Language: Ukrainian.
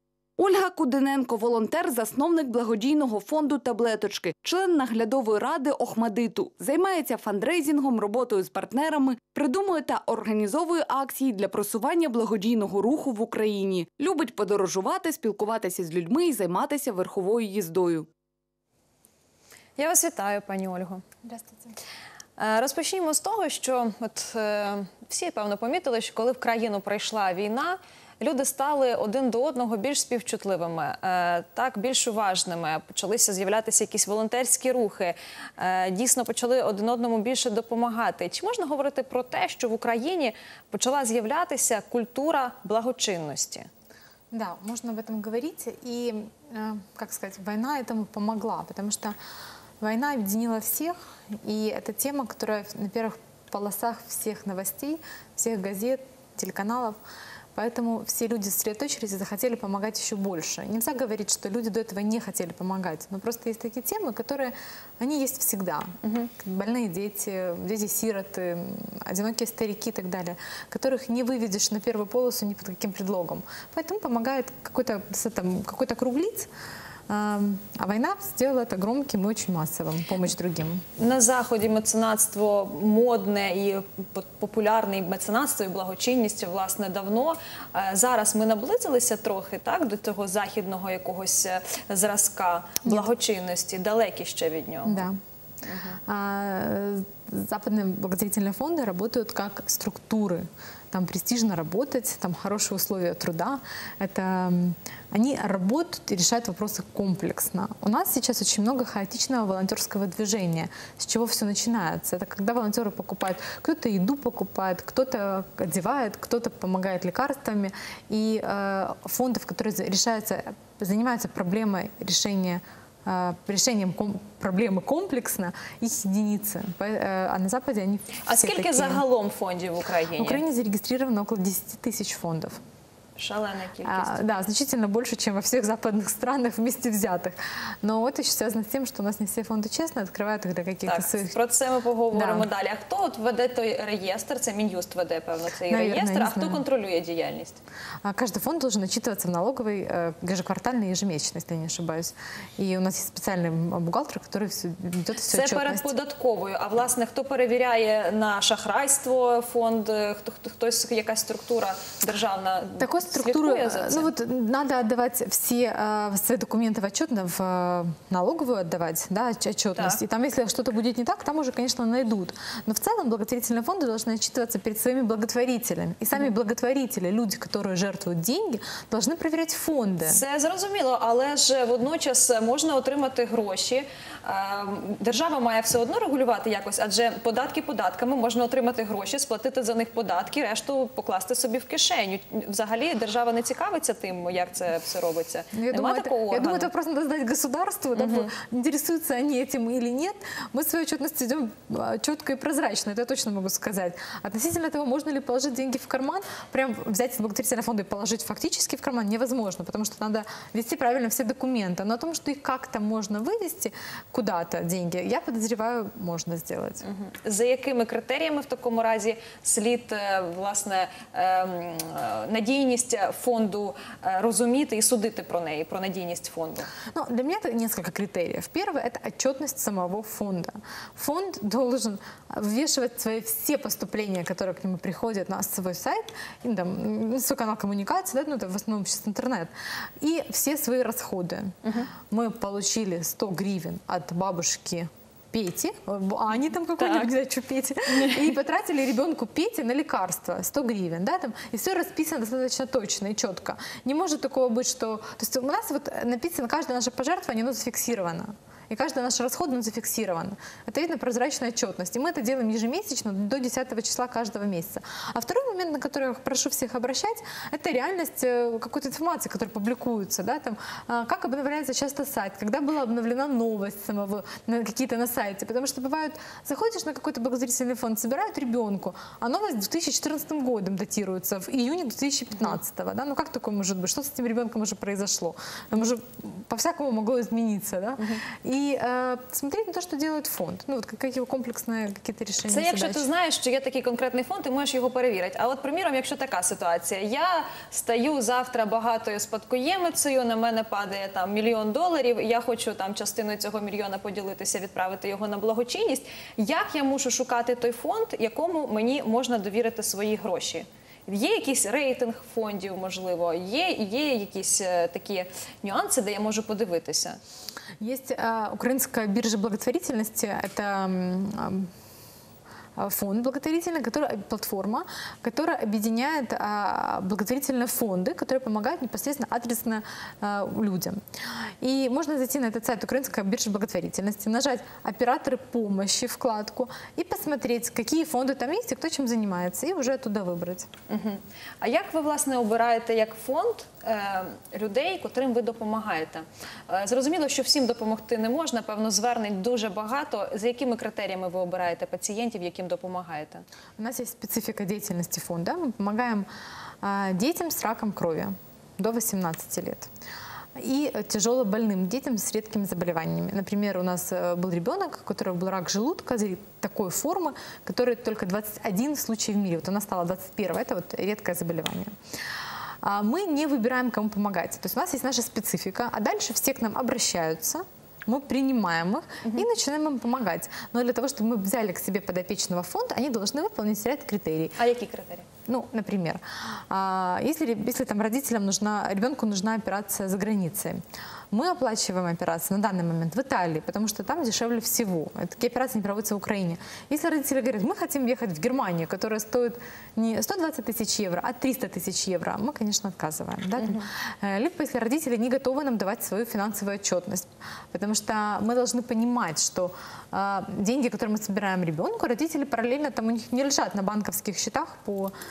Ольга Кудиненко, волонтер, засновник благодійного фонду таблеточки, член наглядової ради Охмадиту, займається фандрейзингом, роботою з партнерами, придумує та організовує акції для просування благодійного руху в Україні. Любить подорожувати, спілкуватися з людьми і займатися верховою їздою. Я вас вітаю, пані Ольго. Здравствуйте. Е, Розпочнімо з того, що от е, всі певно помітили, що коли в країну прийшла війна, люди стали один до одного більш співчутливими, е, так більш уважними. Почалися з'являтися якісь волонтерські рухи, е, дійсно почали один одному більше допомагати. Чи можна говорити про те, що в Україні почала з'являтися культура благочинності? Да, можно об этом говорить. И, э, как сказать, война этому помогла, потому что война объединила всех, и это тема, которая на первых полосах всех новостей, всех газет, телеканалов. Поэтому все люди сосредоточились и захотели помогать еще больше. Нельзя говорить, что люди до этого не хотели помогать. Но просто есть такие темы, которые, они есть всегда. Больные дети, дети-сироты, одинокие старики и так далее, которых не выведешь на первую полосу ни под каким предлогом. Поэтому помогает какой-то круг лиц, Эм, а война сделала это громким и очень массовым, помощь другим. На заході меценатство модне і по- популярне і меценатство і благочинність власне давно. Е, Зараз ми наблизилися трохи так до цього західного якогось е, зразка благочинності, далекі ще від нього. Да. А, западные благотворительные фонды работают как структуры. Там престижно работать, там хорошие условия труда. Это они работают и решают вопросы комплексно. У нас сейчас очень много хаотичного волонтерского движения. С чего все начинается? Это когда волонтеры покупают, кто-то еду покупает, кто-то одевает, кто-то помогает лекарствами. И э, фондов, которые решаются, занимаются проблемой решения Э, решением ком проблеми комплексно, їх единицы. Э, а на Западі вони А скільки такі... загалом фондів в Україні? В Україні зарегистрировано около 10 тисяч фондів. Шаленая кількість. А, да, значительно больше, чем во всех западных странах вместе взятых. Но вот еще связано с тем, что у нас не все фонды честно открывают их до каких-то так, своих... про це ми поговоримо да. далі. А хто от веде той реєстр? Це Мін'юст веде, певно, цей Наверное, реєстр. А хто контролює діяльність? А, каждый фонд должен отчитываться в налоговой е, ежеквартально, ежемесячно, если я не ошибаюсь. И у нас есть специальный бухгалтер, который все, ведет все Це перед податковою. А власне, хто перевіряє на шахрайство фонд, е, хто, хтось, якась структура державна? Такой структура, е, ну вот надо отдавать все, э, все документы в отчетно, в э, налоговую отдавать, да, отчетность. Так. И там, если что-то будет не так, там уже, конечно, найдут. Но в целом благотворительные фонды должны отчитываться перед своими благотворителями. І самі mm. благотворители, люди, которые жертвують деньги, должны проверять фонди. Це зрозуміло, але ж водночас можна отримати гроші. Ем, держава має все одно регулювати якось, адже податки податками можна отримати гроші, сплатити за них податки, решту покласти собі в кишеню. Взагалі і держава не цікавиться тим, як це все робиться. Ну, я Нема думаю, такого это, я думаю, это вопрос надо задать государству, угу. да, угу. интересуются они этим или нет. Мы свою отчетность идем четко и прозрачно, это я точно могу сказать. Относительно того, можно ли положить деньги в карман, прям взять из благотворительного фонда и положить фактически в карман невозможно, потому что надо вести правильно все документы. Но о том, что их как-то можно вывести куда-то деньги, я подозреваю, можно сделать. Угу. За якими критеріями в такому разі слід, е, власне, ем, е, надійність здатність фонду розуміти и судити про неї, про надійність фонду? Ну, для меня это несколько критериев. Первое – это отчетность самого фонда. Фонд должен вывешивать свои все поступления, которые к нему приходят на свой сайт, и, там, ну, свой канал коммуникации, да, ну, это в основном через интернет, и все свои расходы. Угу. Мы получили 100 гривен от бабушки Пети, а они там знаю, что Пети, и потратили ребенку Пети на лекарства. 100 гривен, да, там, и все расписано достаточно точно и четко. Не может такого быть, что, то есть у нас вот написано, каждое наше пожертвование, оно зафиксировано. И каждый наш расход он зафиксирован. Это видно прозрачная отчетность. И мы это делаем ежемесячно до 10 числа каждого месяца. А второй момент, на который я прошу всех обращать, это реальность э, какой-то информации, которая публикуется. Да, там, а, как обновляется часто сайт, когда была обновлена новость самого, какие-то на сайте. Потому что бывает, заходишь на какой-то благотворительный фонд, собирают ребенку, а новость 2014 годом датируется, в июне 2015. Да? Ну как такое может быть? Что с этим ребенком уже произошло? Там уже по-всякому могло измениться. Да? И э, смотреть на то, что делает фонд. Ну вот какие комплексные какие-то решения Це якщо ти знаєш, що є такий конкретний фонд, ти можеш його перевірити. А от, приміром, якщо така ситуація, я стаю завтра багатою спадкоємицею, на мене падає там мільйон доларів, я хочу там частину цього мільйона поділитися, відправити його на благочинність. Як я мушу шукати той фонд, якому мені можна довірити свої гроші? Є якийсь рейтинг фондів, можливо, є, є якісь е, такі нюанси, де я можу подивитися. Є українська біржа благотворительності. благотворительности фонд благотворительный, который, платформа, которая объединяет благотворительные фонды, которые помогают непосредственно адресно людям. И можно зайти на этот сайт Украинской биржи благотворительности, нажать «Операторы помощи» вкладку и посмотреть, какие фонды там есть и кто чем занимается, и уже оттуда выбрать. Угу. А як ви, власне, обираєте як фонд е, людей, котрим ви допомагаєте? Е, зрозуміло, що всім допомогти не можна, певно, звернень дуже багато. За якими критеріями ви обираєте пацієнтів, яким допомагаєте? У нас есть специфика деятельности фонда. Мы помогаем а, детям с раком крови до 18 лет и тяжело больным детям с редкими заболеваниями. Например, у нас э, был ребенок, у которого был рак желудка такой формы, который только 21 случай в мире. Вот она стала 21 это вот редкое заболевание. А Мы не выбираем, кому помогать. То есть у нас есть наша специфика, а дальше все к нам обращаются, мы принимаем их угу. и начинаем им помогать. Но для того, чтобы мы взяли к себе подопечного фонда, они должны выполнить ряд критерий. А какие критерии? Ну, например, а, если, если там родителям нужна, ребенку нужна операция за границей, мы оплачиваем операцию на данный момент в Италии, потому что там дешевле всего. Э, Такие операции не проводятся в Украине. Если родители говорят, мы хотим ехать в Германию, которая стоит не 120 тысяч евро, а 300 тысяч евро, мы, конечно, отказываем. Да? Э, Либо если родители не готовы нам давать свою финансовую отчетность, потому что мы должны понимать, что а, деньги, которые мы собираем ребенку, родители параллельно там у них не лежат на банковских счетах по